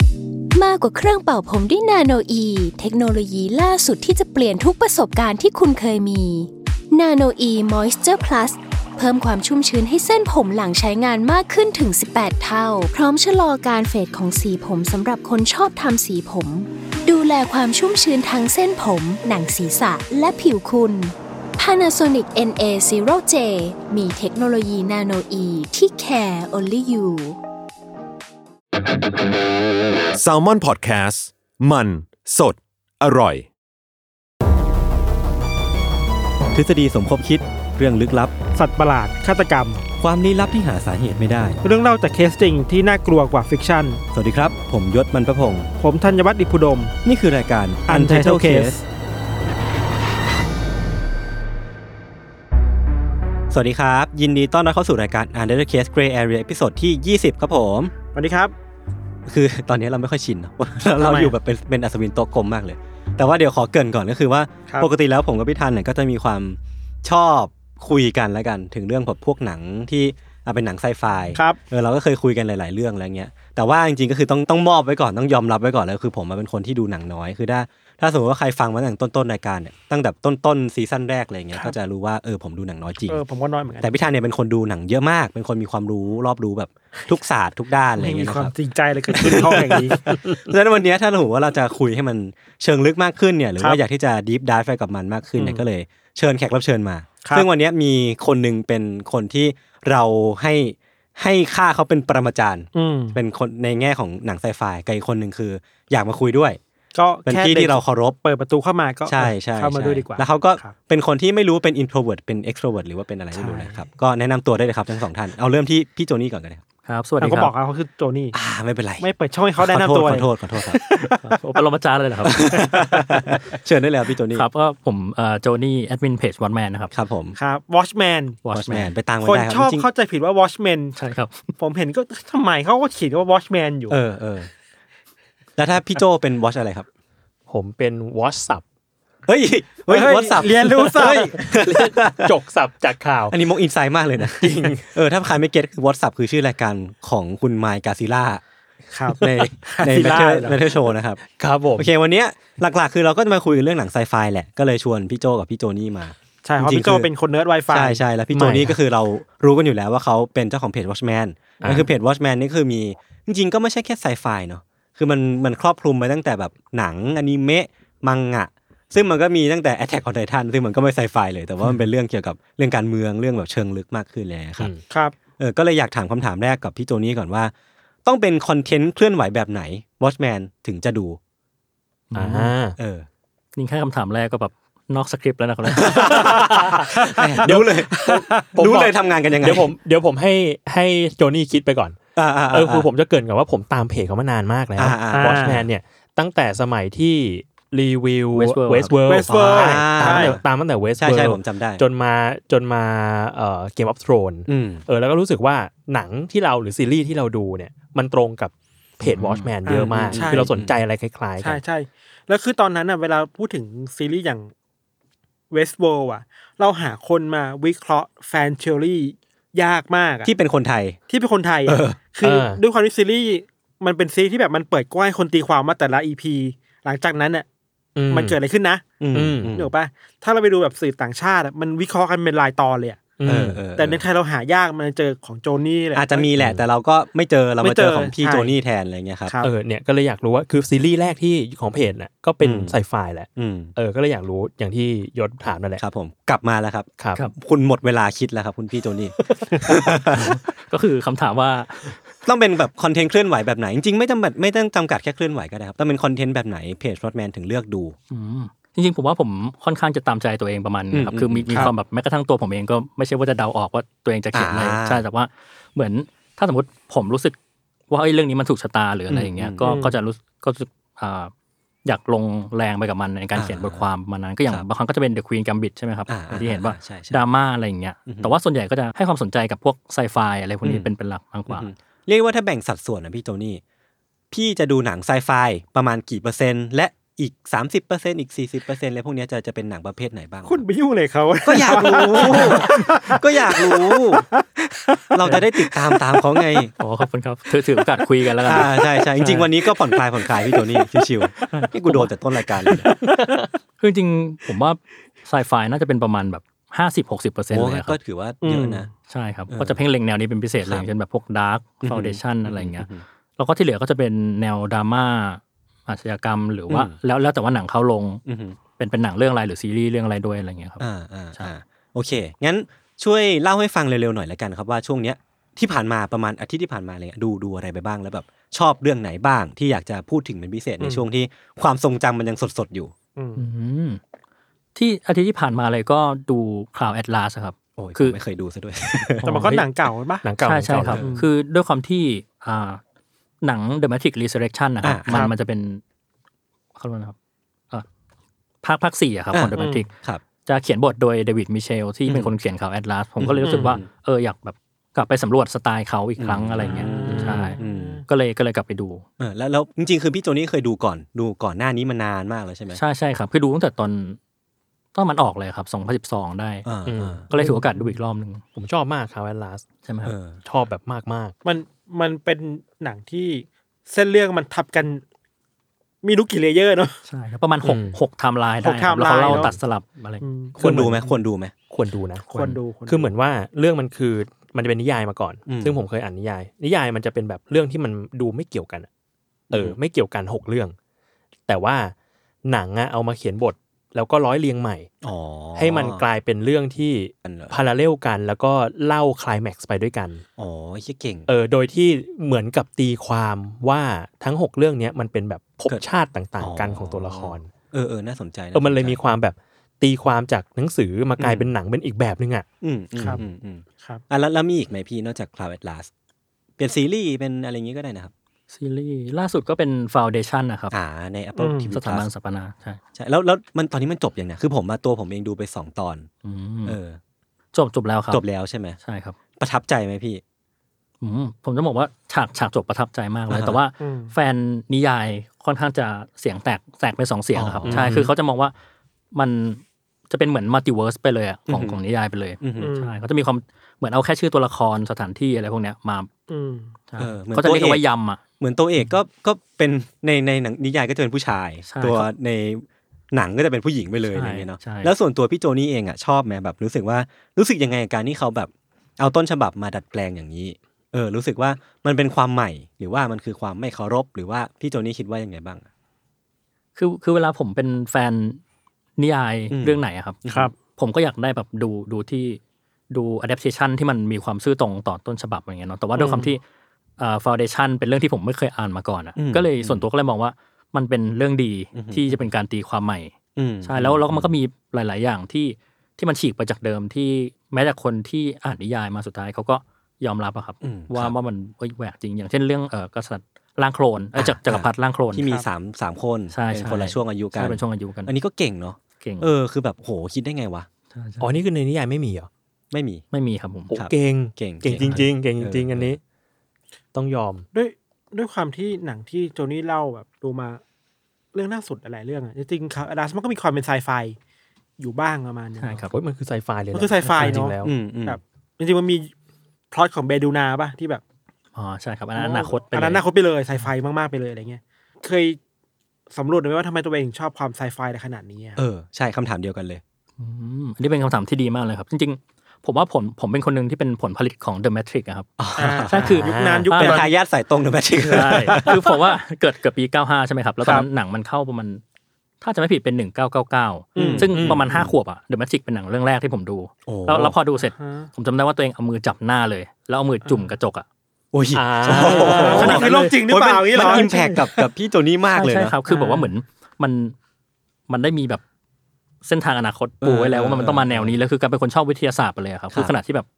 มากกว่าเครื่องเป่าผมด้วยนาโนอีเทคโนโลยีล่าสุดที่จะเปลี่ยนทุกประสบการณ์ที่คุณเคยมีนาโนอีมอยส์เจอร์พลัสเพิ่มความชุ่มชื้นให้เส้นผมหลังใช้งานมากขึ้นถึง 18 เท่า พร้อมชะลอการเฟดของสีผมสำหรับคนชอบทำสีผม ดูแลความชุ่มชื้นทั้งเส้นผม หนังศีรษะและผิวคุณ Panasonic NA0J มีเทคโนโลยีนาโนอีที่ care only you s a l m o n PODCAST มัน สด อร่อย ทฤษฎีสมคบคิดเรื่องลึกลับ สัตว์ประหลาด ฆาตกรรม ความลี้ลับที่หาสาเหตุไม่ได้ เรื่องเล่าจากเคสจริงที่น่ากลัวกว่าฟิกชั่น สวัสดีครับ ผมยศมันประพงศ์ ผมธัญวัฒน์อิพุดม นี่คือรายการ Untitled Case สวัสดีครับ ยินดีต้อนรับเข้าสู่รายการ Untitled Case Gray Area ตอนที่ 20 ครับผม สวัสดีครับ คือ ตอนนี้เราไม่ค่อยชินเนอะ ว่าเรา ทำไม เราอยู่แบบเป็นเป็นอัศวินโตะกลมมากเลย แต่ว่าเดี๋ยวขอเกรินก่อนก็คือว่า ครับ ปกติแล้วผมกับพี่ทันเนี่ยก็จะมีความชอบคุยกันแล้วกัน ถึงเรื่องแบบพวกหนังที่อ่ะเป็นหนังไซไฟ ครับ เออเราก็เคยคุยกันหลาย ๆ เรื่องอะไรเงี้ย แต่ว่าจริง ๆ ก็คือต้องต้องมอบไว้ก่อนต้องยอมรับไว้ก่อนแล้วคือผมมาเป็นคนที่ดูหนังน้อย คือถ้าถ้าสมมติว่าใครฟังมาตั้งแต่ต้น ๆ รายการเนี่ยตั้งแต่ต้น ๆ ซีซั่นแรกอะไรเงี้ย ครับ ก็จะรู้ว่าเออผมดูหนังน้อยจริง เออผมก็น้อยเหมือนกัน แต่พี่ธันเนี่ยเป็นคนดูหนังเยอะมาก เป็นคนมีความรู้รอบรู้ แบบทุกศาสตร์ทุกด้านอะไร ไม่มี เงี้ยนะ ความ ครับ จริงใจเลยเกิดขึ้นในห้องอย่าง นี้ เพราะฉะนั้นวันเนี้ยถ้าเราว่าเราจะคุยให้มันเชิงลึกมากขึ้นเนี่ยหรือ ครั ว่า บ อยากที่จะดีฟดิฟไปกับมันมากขึ้นเนี่ย อืม ก็เลยเชิญแขกรับเชิญมา ครับ ซึ่งวันเนี้ยมีคนหนึ่งเป็นคนที่เราให้ให้ค่าเขาเป็นปรมาจารย์ อืม เป็นคนในแง่ของหนังไซไฟกับอีกคนหนึ่งคือ อยากมาคุยด้วย ก็ เป็น แค่ ที่ ด็ก ที่เราเคารพ เปิดประตูเข้ามาก็ ใช่ใช่ เข้ามา ใช่ ด้วยดีกว่า แล้วเขาก็ ครับ เป็นคนที่ไม่รู้เป็น introvert เป็น extrovert หรือว่าเป็นอะไรไม่รู้ ใช่ นะครับ ก็แนะนำตัวได้เลยครับทั้งสองท่าน เอาเริ่มที่พี่โจนี่ก่อนกันเลยครับ ครับ สวัส แต่ ดี เขา ครับ บอกเขาคือโจนี่ อ่าไม่เป็นไร ไม่เปิดช่องให้เขาได้หน้า ขอโท ตัว ษข เล อย โทษขอโทษครับ ผมปรมาจารย์เลยเหรอครับ เชิญได้เลยครับพี่โจนี่ ครับก็ผมเอ่อโจนี่แอดมินเพจวันแมนนะครับ ครับผม ครับ Watchman Watchman ไปตามกัน คน ได้ครั ชอบ จริงๆ เข้าใจผิดว่า Watchman ใช่ครับ ผมเห็น ก็ทำไมเขาก็เขียนว่า Watchman อยู่ เออเออแล้วถ้าพี่โจเป็น watch อะไรครับ ผมเป็นวอชสับ เฮ้ยเฮ้ย ฮ้ WhatsApp เรียนรู้สับ เฮ้ย จกสับจากข่าว อันนี้มกอินไซด์มากเลยนะจริงเออถ้าใครไม่เก็ตคือ WhatsApp คือชื่อรายการของคุณไมค์กาซิล่า ครับ ในใน ศิ เม ลา ทัล เหรอ เมทัลโชว์นะครับ ครับผม โอเค วันเนี้ยหลักๆ คือเราก็จะมาคุยเรื่องหนังไซไฟแหละ ก็เลยชวนพี่โจกับพี่โจนี่มา ใช่เพราะ จริงๆ พี่โจ คือ เป็นคนเนิร์ด Wi-Fi ใช่ใช่แล้วพี่โจนี่ก็คือเรารู้กันอยู่แล้วว่าเขาเป็นเจ้าของเพจ Watchman นั่นคือเพจ Watchman นี่คือมี จริงๆ ก็ไม่ใช่แค่ไซไฟเนาะคือมันมันครอบคลุมไปตั้งแต่แบบหนังอนิเมะมังงะ ซึ่งมันก็มีตั้งแต่ Attack on Titan ซึ่งมันก็ไม่ไซไฟเลย แต่ว่ามันเป็นเรื่องเกี่ยวกับเรื่องการเมืองเรื่องแบบเชิงลึกมากขึ้นเลยครับ ครับ เออก็เลยอยากถามคำถามแรกกับพี่โจนี่ก่อนว่า ต้องเป็นคอนเทนต์เคลื่อนไหวแบบไหน Watchman ถึงจะดู อ่า เออ นี่แค่คำถามแรกก็แบบนอกสคริปต์แล้วนะครับ รู้เลย ผม รู้ บอก เลยทำงานกันยังไง เดี๋ยวผมเดี๋ยวผมให้ให้โจนี่คิดไปก่อน อ่าาา เออคือผมจะเกรินก่อนว่าผมตามเพจเขามานานมากแล้ว อ่าอ่า วอชแมนเนี่ย ตั้งแต่สมัยที่รีวิว Westworld เวสเวิร์ Westworld ตามตั้งแต่ตามตั้งแต่เวส ใช่ เวิ ใช่ ร์ ผมจำได้ จนมาจนมาเอ่อเกมออฟทรอน อืม เออแล้วก็รู้สึกว่าหนังที่เราหรือซีรีส์ที่เราดูเนี่ย มันตรงกับเพจวอชแมนเยอะมาก ใช่ คือเราสนใจอะไรคล้ายๆกั ใช่ น ใช่แล้วคือตอนนั้นน่ะเวลาพูดถึงซีรีส์อย่าง Westworld อ่ะ เราหาคนมาวิเคราะห์แฟนเชอรี่ยากมากอะ ที่เป็นคนไทย ที่เป็นคนไทยอะคือ เออ ด้วยความที่ซีรีส์มันเป็นซีรีส์ที่แบบมันเปิดกว้างให้คนตีความมาแต่ละอีพีหลังจากนั้นน่ะ อื มันเกิดอะไรขึ้นนะ อืม อืม เดี๋ยวปะถ้าเราไปดูแบบสื่อต่างชาติอะมันวิเคราะห์กันเป็นรายตอนเลยอะ อืม เออเออ แต่ในไทยเราหายากมันเจอของโจนี่แหละ อาจจะมีแหละ แต่เราก็ไม่เจอเรามาเจอของพี่ ไม่เจอ โจนี่แทนอะไรเงี้ยครับ ครับ เออเนี่ยก็เลยอยากรู้ว่าคือซีรีส์แรกที่ของเพจน่ะก็เป็น อืม ไซไฟแหละ อืม เออก็เลยอยากรู้อย่างที่ยศถามนั่นแหละ ครับ ผมกลับมาแล้วครับ ครับ คุณหมดเวลาคิดแล้วครับ คุณพี่โจนี่ ก็คือคำถามว่า ต้องเป็นแบบคอนเทนต์เคลื่อนไหวแบบไหน จริงๆไม่จำกัดไม่ต้องจำกัดแค่เคลื่อนไหวก็ได้ครับต้องเป็นคอนเทนต์แบบไหนเพจ Watchman ถึงเลือกดู อืมจริงๆ ผมว่าผมค่อนข้างจะตามใจตัวเองประมาณนึงครับ อืม คือมีมี ครับ ความแบบแม้กระทั่งตัวผมเองก็ไม่ใช่ว่าจะเดาออกว่าตัวเองจะเขียนอะไร อ่า ใช่แต่ว่าเหมือนถ้าสมมติผมรู้สึกว่าเอ้ยเรื่องนี้มันถูกชะตาหรืออะไรอย่างเงี้ย อืม ก็ อืม ก็จะรู้สึกก็รู้สึกอ่าอยากลงแรงไปกับมันในการ อ่า เขียนบทความประมาณนั้นก็อย่าง ครับ บางครั้งก็จะเป็น The Queen Gambit ใช่ไหมครับ อ่าอ่า ที่เห็นว่า ใช่ใช่ ดราม่าอะไรอย่างเงี้ย อือฮึ แต่ว่าส่วนใหญ่ก็จะให้ความสนใจกับพวกไซไฟอะไรพวกนี้ อืม เป็นเป็นหลักมากกว่า อือฮึเรียกว่าถ้าแบ่งสัดส่วนนะพี่โจนี่ พี่จะดูหนังไซไฟประมาณกี่เปอร์เซ็นต์ และอีก 30%อีก 40%อะไรพวกเนี้ยจะจะเป็นหนังประเภทไหนบ้าง คุณไปยุ่งเลยเขา ก็อยากรู้ ก็อยากรู้ เราจะได้ติดตามตามเขาไง โอ้ขอบคุณครับถือถือโอกาสคุยกันแล้วกัน อ่าใช่ใช่จริงๆวันนี้ก็ผ่อนคลายผ่อนคลายพี่โจนี่ชิวๆนี่กูโดนแต่ต้นรายการเลยนะ คือจริงๆผมว่าไซไฟน่าจะเป็นประมาณแบบห้าสิบหกสิบเปอร์เซ็นต์ โอ้ เลยอะค ก็ รับ ถือว่าเยอะนะ ใช่ครับ เออ ก็จะเพ่งเล็งแนวนี้เป็นพิเศษคเลรั ย บ เช่นแบบพวกดาร์กฟาวเดชันอะไรอย่างเงี้ย แล้วก็ที่เหลือก็จะเป็นแนวดราม่าอาชญากรรมหรือว่า อืม แล้วแล้วแต่ว่าหนังเขาลง อือหือ เป็นเป็นหนังเรื่องอะไรหรือซีรีส์เรื่องอะไรด้วยอะไรเงี้ยครับ อ่าอ่า ใช่ อ่าโอเค งั้นช่วยเล่าให้ฟังเร็วๆหน่อยละกันครับว่าช่วงเนี้ยที่ผ่านมาประมาณอาทิตย์ที่ผ่านมาอะไรเลยดูดูอะไรไปบ้างแล้วแบบชอบเรื่องไหนบ้างที่อยากจะพูดถึงเป็นพิเศษใน อืม ช่วงที่ความทรงจำมันยังสดๆอยู่ อืม อืมที่อาทิตย์ที่ผ่านมาเลยก็ดูข่าวแอดลาสครับ โอ้ย คือ ผมไม่เคยดูซะด้วย แต่มันก็หนังเก่าปะ หนังเก่า ใช่ใช่ หนัคงเก่า รับ เลย คือด้วยความที่อ่าหนัง The Matrix Resurrection นะครับ อ่ามัครับมันมันจะเป็นเขาเรียกว่าอะไรนะครับอ่ะภาคภาคสี่อะครับ อ่า ของ The อืม Matrix ครับ จะเขียนบทโดยเดวิดมิเชลที่เป็ อื น ม คนเขียนข่าวแอดลาสผมก็เลย อืม รู้สึกว่าเอออยากแบบกลับไปสำรวจสไตล์เขาอีกครั้ง อืม อะไรเงี้ยใช่ อืม ก็เลยก็เลยกลับไปดู เออแล้วแล้วจริงๆคือพี่โจนี่เคยดูก่อนดูก่อนหน้านี้มานานมากแล้วใช่ไหม ใช่ใช่ครับ คือดูตั้งแต่ตอนตอนมันออกเลยครับ2012 ได้ อ่า อืม อ่า ก็เลยถือโอกาสดูอีกรอบหนึ่ง ผมชอบมากครับแอนลาส ใช่ไหมครั เอบ อ ชอบแบบมากมาก มันมันเป็นหนังที่เส้นเรื่องมันทับกัน มีรู้กี่เลเยอร์เนาะ ใช่ครับประมาณหกหกไทม์ไลน์ได้ หก ครับ timeline แล้วเขาเล่า เนอะ ตัดสลับอะไร อืม ควรดูไหมควรดูไหม ๆควรดูนะ ควรดูควรดู คือเหมือนว่าเรื่องมันคือมันจะเป็นนิยายมาก่อน อืม ซึ่งผมเคยอ่านนิยาย นิยายมันจะเป็นแบบเรื่องที่มันดูไม่เกี่ยวกันอะเอออไม่เกี่ยวกันหกเรื่อง แต่ว่าหนังอะเอามาเขียนบท แล้วก็ร้อยเรียงใหม่ อ๋อ ให้มันกลายเป็นเรื่องที่ อันเหรอ พาราเลลกัน แล้วก็เล่าคลายแม็กซ์ไปด้วยกัน อ๋อเหี้ยเก่ง เออโดยที่เหมือนกับตีความว่าทั้ง 6 เรื่องเนี้ยมันเป็นแบบภพ เกิด ชาติต่างๆ กัน อ๋อ ของตัวละคร เออเออน่าสนใจ เออมันเลยมี ค ความ วามแบบตีความจากหนังสือมา อืม กลายเป็นหนังเป็นอีกแบบนึงอ่ะ อืมอืม ครับ อืมอืม ครับ อ่ะแล้วแล้วมีอีกไหมพี่นอกจาก Cloud Atlas เป็นซีรีส์เป็นอะไรอย่างงี้ก็ได้นะครับ ซีรีส์ล่าสุดก็เป็น Foundation นะครับ อ่าใน Apple อืม TV สถาบัน Plus สัปปนาใช่ ใช่แล้วแล้วมันตอนนี้มันจบยังเนี่ยคือผมมาตัวผมเองดูไปสองตอน อืม เออ จบจบแล้วครับ จบแล้วใช่ไหม ใช่ครับ ประทับใจไหมพี่ อืมผมจะบอกว่าฉากฉากจบประทับใจมากเลย อ่าฮะ แต่ว่า อืม แฟนนิยายค่อนข้างจะเสียงแตกแตกไปสองเสียงอะครับ อ๋อ ใช่คือเขาจะมองว่ามันจะเป็นเหมือนมัลติเวิร์สไปเลยอะของ อือฮึ ของนิยายไปเลย อือหือ ใช่เขาจะมีความเหมือนเอาแค่ชื่อตัวละครสถานที่อะไรพวกเนี้ยมา อืม ใช่ เออเหมือน เขาจะเรียกกันว่ายำอะ เหมือนตัวเอกก็ก็เป็นในในหนังนิยายก็จะเป็นผู้ชาย ใช่ ตัว ครับ ในหนังก็จะเป็นผู้หญิงไปเลย ใช่ อะไรอย่างเงี้ยเนาะ ใช่ แล้วส่วนตัวพี่โจนี่เองอ่ะชอบไหมแบบ รู้สึกว่ารู้สึกยังไงกับการที่เขาแบบเอาต้นฉบับมาดัดแปลงอย่างนี้ เออ รู้สึกว่ามันเป็นความใหม่ หรือว่ามันคือความไม่เคารพหรือว่าพี่โจนี่คิดว่ายังไงบ้าง คือคือเวลาผมเป็นแฟนนิยาย อืม เรื่องไหนอะครับ ครับ ผมก็อยากได้แบบดูดูที่ดู adaptation ที่มันมีความซื่อตรงต่อต้นฉบับอะไรเงี้ยเนาะแต่ว่าด้วยความที่เอ่อ foundation เป็นเรื่องที่ผมไม่เคยอ่านมาก่อนอะ อืม ก็เลยส่วนตัวก็เลยมองว่ามันเป็นเรื่องดี อือหือ ที่จะเป็นการตีความใหม่ อืม ใช่แล้วแล้วมันก็มีหลาย ๆ อย่างที่ที่มันฉีกไปจากเดิมที่แม้แต่คนที่อ่านนิยายมาสุดท้ายเขาก็ยอมรับอะครับ อืม ว่า ครับ ว่ามันเอ้ยแหวกจริง อย่างเช่นเรื่องเอ่อกษัตริย์ล่างโคลนเอ้ย อ่า จักรจักรพรรดิล่างโคลน ที่มี ครับ สามสามคน ใช่ เป็น ใช่ คนละช่วงอายุกั ใช่เป็นช่วงอายุกัน อันนี้ก็เก่งเนาะ เก่ง เออคือแบบโหคิดได้ไงวะ ใช่ใช่ อ๋อนี่คือในนิยายไม่มีเหรอ ไม่มี ไม่มีครับผม โอ้ ครับ เก่ง เก่ง เก่งจริง ๆ เก่งจริง เอออัๆอันนี้ ต้องยอม ด้วยด้วยความที่หนังที่โจนี่เล่าแบบดูมาเรื่องล่าสุดหลายๆเรื่องอะจริงๆครับอดัสมันก็มีความเป็นไซไฟอยู่บ้างประมาณหนึง ใช่ครับ โอ้ยมันคือไซไฟเลยแหละ มันคือไซไฟเนอะ จริงๆแล้ว อืมอืม แบบจริงๆมันมีพล็อตของเบดูนาป่ะที่แบบ อ๋อใช่ครับอันนั้นอนาคตไป อันนั้นอนาคตไปเลยไซไฟมากๆไปเลยอะไรเงี้ยเคยสำรวจไหมว่าทำไมตัวเองถึงชอบความไซไฟในขนาดนี้อะ เออใช่คำถามเดียวกันเลย อืมอันนี้เป็นคำถามที่ดีมากเลยครับ จริงๆ ผมว่าผมผมเป็นคนหนึ่งที่เป็นผลผลิตของ The Matrix อะครับ ใช่คือ ยุคนั้นยุค เป็น นั้น ทายาทสายตรงหรือไม่ใช่ ใช่คือผมว่าเกิดเกิดปี 95 ใช่ไหมครับ แล้วตอนนั้นหนังมันเข้าประมาณถ้าจะไม่ผิดเป็น อืม 1999 ซึ่งประมาณ 5 ขวบอะ The Matrix เป็นหนังเรื่องแรกที่ผมดู โอ้ แล้วแล้วพอดูเสร็จ ฮะ ผมจำได้ว่าตัวเองเอามือจับหน้าเลย แล้วเอามือจุ่มกระจกอะ โอ้ย อ่า อันนี้คือโรคจริงหรือเปล่าอย่างนี้เหรอ อิมแพคกับกับพี่โจนี่มากเลย ใช่ เนอะ ครับ คือบอกว่าเหมือนมันมันได้มีแบบเส้นทางอนาคตปูไว้แล้วว่ามันต้องมาแนวนี้แล้วคือการเป็นคนชอบวิทยาศาสตร์ไปเลยอะครับคือ ครับ ขนาดที่แบบ